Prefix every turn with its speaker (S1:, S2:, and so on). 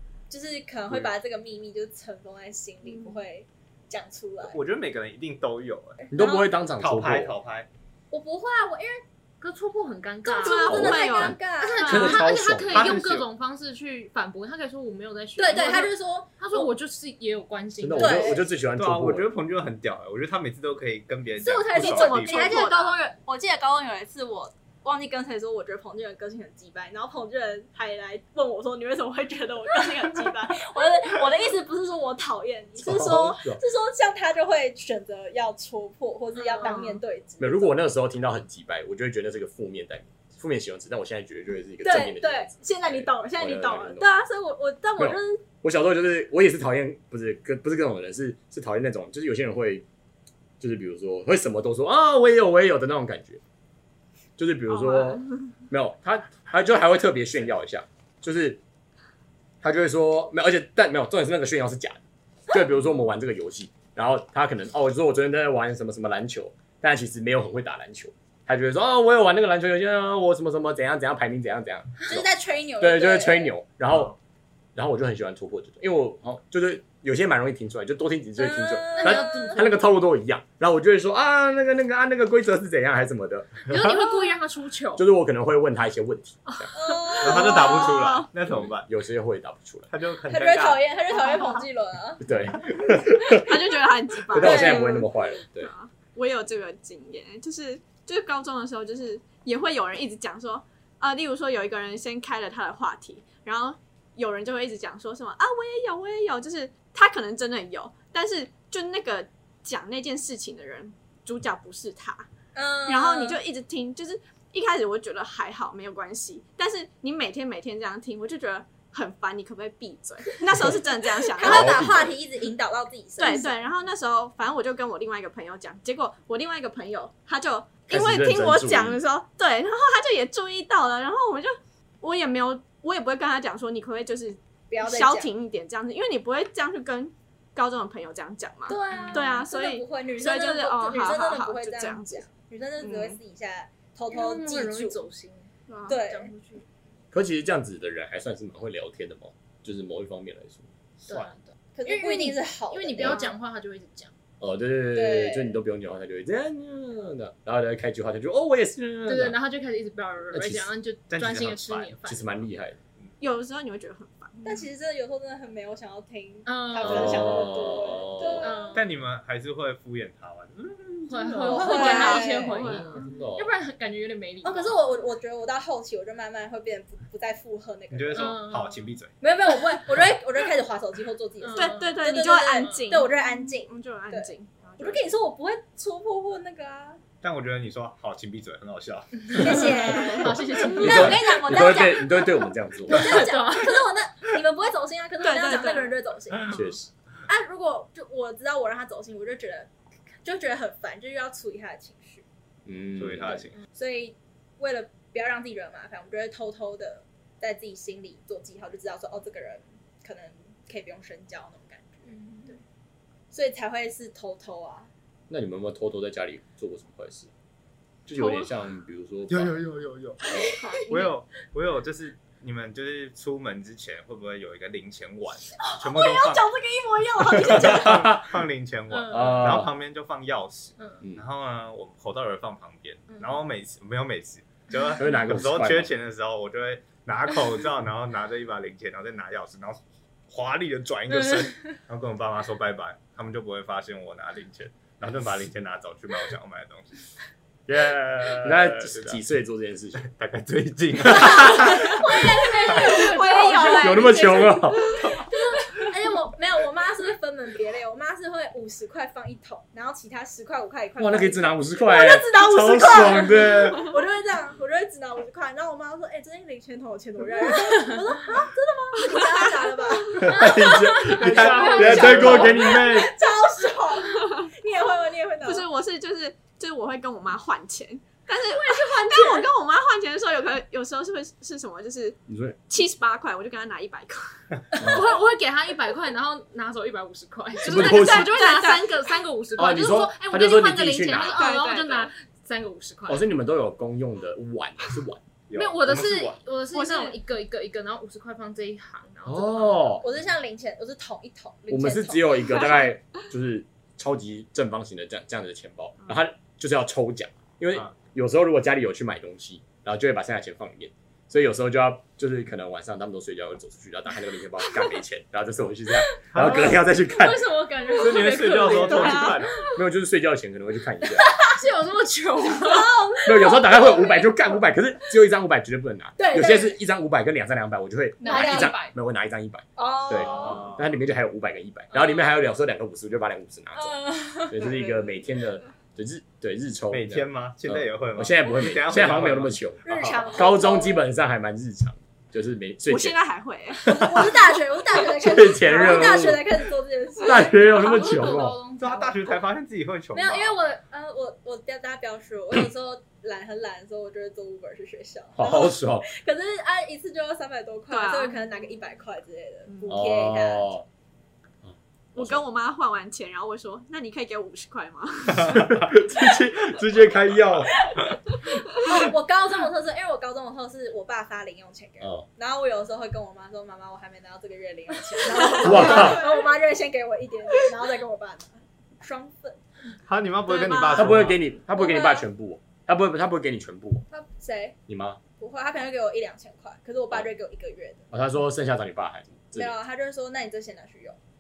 S1: 就是可能会把这个秘密就是尘封在心里，
S2: 嗯
S1: 不会讲出来。
S3: 我觉得每个人一定都有哎，
S4: 你都不会当场
S3: 讨
S4: 戳破，
S3: 拍讨拍，
S1: 我不会啊，我因为
S5: 可戳破很尴尬
S1: 这
S5: 啊，
S2: 对啊
S1: 真的太
S2: 不会
S1: 尴
S2: 哦
S1: 尬
S5: 而且
S1: 了。
S4: 真的
S5: 他，
S4: 超
S5: 而且他
S4: 爽
S5: 可
S3: 他
S5: 以
S3: 很
S5: 用各
S3: 喜
S5: 种方式去反驳，他可以说我没有在学，
S1: 对对，
S5: 或者
S1: 他就是说，
S5: 他说我就是也有关心
S4: 真的，我
S1: 对
S4: 就我就最喜欢
S3: 对
S4: 戳
S3: 啊，
S4: 破
S3: 我觉
S4: 了。
S3: 得彭俊很屌哎，我觉得他每次都可以跟别人
S1: 所
S3: 讲
S1: 以
S3: 不
S1: 我
S3: 爽
S1: 才你怎
S3: 的地方，
S1: 么，你
S2: 错
S1: 还记
S2: 错
S1: 得
S2: 的
S1: 高中有，我记得高中有一次我忘记跟谁说，我觉得彭俊仁个性很鸡掰，然后彭俊仁还来问我说，你为什么会觉得我个性很鸡掰？我的我的意思不是说我讨厌你，是
S4: 超
S1: 说。
S4: 爽
S1: 是说，像他就会选择要戳破，或是要当面对质。
S4: 没有，如果我那个时候听到很击败，我就会觉得这个负面代名词负面形容词，但我现在觉得就会是一个正面
S1: 对
S4: 的形
S1: 对
S4: 容词。，
S1: 现在你懂了，现在你懂
S4: 我
S1: 了，
S4: 懂
S1: 对啊，所以我我但我就是
S4: 我小时候就是我也是讨厌，不是跟不是各种人，是是讨厌那种，就是有些人会，就是比如说会什么都说啊，我也有我也有的那种感觉，就是比如
S2: 好
S4: 说 没有他，他就还会特别炫耀一下，就是他就会说没有，而且但没有重点是那个炫耀是假的，就比如说我们玩这个游戏，然后他可能哦，我就说我昨天在玩什么什么篮球，但其实没有很会打篮球。他就会说啊、我有玩那个篮球游戏啊，我什么什么怎样怎样排名怎样怎样，
S1: 就是在吹牛，
S4: 对，就会吹。牛。然后，然后我就很喜欢突破这种，因为我好就是有些蛮容易听出来，就多听几次就会听出来。
S1: 嗯
S5: 那
S4: 他
S5: 你要怎么
S4: 他那个套路都一样，然后我就会说啊，那个那个啊，那个规则是怎样还是怎么的，
S5: 你说你会故意让他出糗，
S4: 就是我可能会问他一些问题，这样
S3: 然
S1: 然
S3: 后他就打不出
S2: 哦
S3: 来，那怎么办？
S4: 有些会答不出来。
S3: 他就很
S1: 他就会
S3: 尴
S1: 讨
S3: 尬。
S1: 厌，他就讨厌彭继伦啊。
S4: 对，
S2: 他就觉得他很鸡巴。
S4: 但我现在不 会那么坏了。对
S2: 对，啊，我也有这个经验，就是就是高中的时候，就是也会有人一直讲说，啊、例如说有一个人先开了他的话题，然后有人就会一直讲说什么啊，我也有，我也有，就是他可能真的有，但是就那个讲那件事情的人，主角不是他，
S1: 嗯，
S2: 然后你就一直听，就是一开始我觉得还好，没有关系，但是你每天每天这样听，我就觉得很烦，你可不可以闭嘴？那时候是真的这样想，然
S1: 他
S2: 后
S1: 会把话题一直引导到自己身
S2: 对
S1: 上。
S2: 对，然后那时候反正我就跟我另外一个朋友讲，结果我另外一个朋友他就
S4: 开
S2: 因
S4: 始
S2: 为
S4: 认
S2: 听
S4: 真
S2: 我
S4: 注
S2: 讲
S4: 意
S2: 的时候，对，然后他就也注意到了，然后我们就我也没有，我也不会跟他讲说你可不可以就是
S1: 不要再讲
S2: 消。停一点这样子，因为你不会这样去跟高中的朋友这样讲嘛。
S1: 对啊，
S2: 对啊
S1: 真的
S2: 所以
S1: 不会，女
S2: 所
S1: 生
S2: 以
S1: 真
S2: 就是
S1: 的不
S2: 哦
S1: 女
S2: 好
S1: 生真
S2: 好
S1: 的
S2: 好
S1: 不会
S2: 就这
S1: 样
S2: 样
S1: 讲，女生真的只
S2: 嗯
S1: 会私底下偷
S5: 因为他
S1: 偷
S5: 们
S1: 记
S5: 很容易
S1: 住。
S5: 走心，
S2: 对啊
S1: 对
S5: 讲出去，
S4: 可其实这样子的人还算是蛮会聊天的嘛，就是某一方面来说。
S5: 对
S3: 算
S5: 啊，对啊，
S1: 可
S5: 因为
S1: 是不一定是好的，
S5: 因为你不要讲话，他就会一直讲，
S4: 哦，对对对对，
S1: 对
S4: 就你都不用讲话，他就会这样的，然后他开句话，他就哦，我也是，
S5: 对对，然后就开始一直叭叭叭叭
S4: 其实
S5: 讲，然后你就
S3: 但其实
S5: 专心的
S3: 很
S5: 吃你的饭
S4: 其，实蛮厉害的。
S2: 有的时候你会觉得很烦，
S1: 但其实真的有时候真的很没有想要听
S5: 嗯，
S1: 他分享那么
S4: 哦
S3: 哦
S1: 多，对啊，
S5: 嗯，
S3: 但你们还是会敷衍他玩，嗯
S5: 会
S4: 真的
S5: 会
S4: 哦
S5: 会给他一些回
S2: 会
S5: 应，
S2: 啊
S4: 真的哦
S5: 要不然很感觉有点没礼貌。
S1: 哦，可是我我我觉得我到后期我就慢慢会变得不不再附和那个
S3: 你就会
S1: 人，
S3: 说
S5: 嗯
S3: 好，请闭嘴。
S1: 没有没有，我不会，我就会我就会开始划手机或做自己
S4: 嗯
S1: 的事，
S2: 对对
S1: 对
S2: 对，你
S1: 对
S2: 就会
S1: 对
S2: 安静，
S1: 对我就会安静
S2: 我。们就会
S1: 对
S2: 安静。然后
S1: 我
S2: 就
S1: 就跟你说，我不会戳破或那个 啊，
S3: 但我觉得你说好，请闭嘴，很好笑。
S1: 谢谢。
S5: 好，谢谢请
S4: 你
S1: 但
S4: 说
S1: 我跟你讲，我
S4: 你
S1: 哦这
S4: 都
S1: 样
S4: 会
S1: 讲，
S4: 对，你都会对我们这样做，
S1: 我这样讲， 可是我那你们不会走心啊，可是我这样讲，
S2: 对对对
S1: 那个人就会走心。
S4: 确实。
S1: 啊，如果就我知道我让他走心，我就觉得就觉得很烦，就又要处理他的情绪，
S4: 嗯，
S3: 注意他的情绪，
S1: 所以为了不要让自己惹麻烦，我们就会偷偷的在自己心里做记号，就知道说哦，这个人可能可以不用深交那种感觉，
S4: 嗯
S1: 对，所以才会是偷偷 啊。
S4: 那你们有没有偷偷在家里做过什么坏事？就是有点像，比如说，
S3: 有有有，
S2: 好
S3: 我有我有，就是你们就是出门之前会不会有一个零钱 碗，
S5: 哦
S3: 全部都放
S2: 讲这个一模一 样，我好像讲
S3: 放 放零钱碗，
S5: 嗯
S4: 啊，
S3: 然后旁边就放钥匙，
S5: 嗯，
S4: 嗯
S3: 然，后呢，我口袋儿放旁边
S5: 嗯，
S3: 然后每次没有每次， 就是
S4: 会拿个
S3: 有时候
S4: 五十块
S3: 缺
S4: 吗
S3: 钱的时候，我就会拿口罩，然后拿着一把零钱，然后再拿钥匙，然后华丽的转一个身，
S5: 嗯
S3: 然后跟我爸妈 说拜拜，他们就不会发现我拿零钱，然后就把零钱拿走去买我想要买的东西。耶！
S4: 你大概
S3: 是
S4: 几
S3: 的
S4: 几岁做这件事情？
S3: 大概最近啊
S2: 我也有欸，
S4: 有那么穷啊？
S1: 而且我没有，我妈是会分门别类，我妈是会五十块放一桶，然后其他十块、五块、一块。
S4: 哇，那可以只拿五十块
S1: 我
S4: 欸，
S1: 就只拿五十
S4: 超
S1: 块，
S4: 爽的。
S1: 我就会这样，我就会只拿五十块。然后我妈说：“哎、最近零钱筒有钱怎么样？”我说：“啊，真的吗？你家拿了吧，
S4: 哎你还你还推锅给你妹，
S1: 超爽！你也会吗？你也会拿？
S2: 不是，我是就是就是我会跟我妈换钱，但是我也是 换，但我跟我妈换钱的时候，有可能有时候是会是什么，就是
S4: 你说哦
S2: 七十八块，我就跟她拿一百块，
S5: 我 会我会给他一百块，然后拿走一百五十块，就
S4: 什
S5: 是
S4: 么
S5: 那
S4: 东
S5: 个
S4: 西
S5: 对，我就会拿三个三个五十
S4: 哦
S5: 块，
S4: 你
S5: 就是
S4: 说
S5: 哎，
S4: 他
S5: 我
S4: 就
S5: 跟
S4: 说
S5: 你换
S4: 你
S5: 个
S4: 自己
S5: 零
S4: 去
S5: 钱，
S4: 拿
S5: 他说哦，然后我就
S2: 对对
S5: 拿三个五十块
S4: 哦，。所以你们都有公用的碗是碗
S5: 没有，我的是
S3: 碗
S5: 我的是
S2: 我是
S5: 那种一个一个一个，然后五十块放这一行，然后这个
S4: 哦。
S1: 我是像零钱，我是桶一桶。零
S4: 我
S1: 钱
S4: 们是
S1: 筒
S4: 只有一个大概就是超级正方形的这样这样子的钱包，然后它就是要抽奖，因为
S3: 嗯
S4: 有时候如果家里有去买东西，然后就会把剩下的钱放里面，所以有时候就要就是可能晚上他们都睡觉，就走出去，然后打开那个零钱包，干没钱，然后这次我去这样，然后隔天要再去 看
S5: 为，什么我感觉
S3: 所以你
S5: 特
S3: 们
S5: 别
S3: 睡觉的时候
S5: 可
S3: 偷
S5: 怜
S3: 去看，
S4: 没有就是睡觉前可能会去看一下，
S5: 是有这么穷吗？
S4: 没有有时候打开会有五百就干五百，可是只有一张五百绝对不能拿，
S1: 对对
S4: 有些是一张五百跟两张两百，我就会
S5: 拿
S4: 一
S1: 两
S4: 张
S5: 百，
S4: 没有我拿一张一百，对
S1: 哦，
S3: 哦
S4: 但它里面就还有五百跟一百，然后里面还有两说两个五十，我就把两个五十拿走。
S1: 嗯，
S4: 对，这是一个每天的，对日对日抽。
S3: 每天，吗？现在也会吗？
S4: 啊我现在不会每，
S3: 你等
S4: 现
S3: 一下
S4: 在好像没有那么久。
S1: 日常
S4: 高中基本上还蛮日常，就是每睡
S2: 我现
S4: 前
S2: 在还会 欸、
S1: 我是大学，我是大学才开
S4: 睡
S1: 始，
S4: 前
S1: 我
S4: 任
S1: 是大学
S4: 务。
S1: 才开始做这件事。
S4: 大学有那么久
S5: 穷
S4: 哦？
S5: 哦
S3: 到他大学才发现自己会穷吧，
S1: 没有，因为我呃，我我大家不要说，我有时候懒很懒的时候，我就会做 Uber 去学校。
S4: 好好爽
S1: 可是啊，一次就要三百多块，
S2: 对啊
S1: 所以可能拿个一百块之类的
S2: 嗯
S1: 补贴一下。
S4: 哦！
S2: 我跟我妈换完钱，然后我说：“那你可以给我五十 块吗
S4: 直接直接开药
S1: 哦，我高中的时候是，因为我高中的时候是我爸发零用钱给我，
S4: 哦！
S1: 然后我有的时候会跟我妈说：“妈妈，我还没拿到这个月零用钱。”然后
S4: 哇靠！
S1: 然后我妈就会先给我一点点，然后再跟我爸拿。双份，
S3: 他你妈不会跟你爸说吗，
S4: 他不会给你，他不会给你爸
S1: 不会啊
S4: 全部哦，他不会，他不会给你全部哦。
S1: 他谁
S4: 你妈？
S1: 不会？他可能会给我一两千块，可是我爸就会给我一个月的。
S4: 哦，他说剩下找你爸还这
S1: 没
S4: 里
S1: 有啊，他就会说：“那你这先拿去用。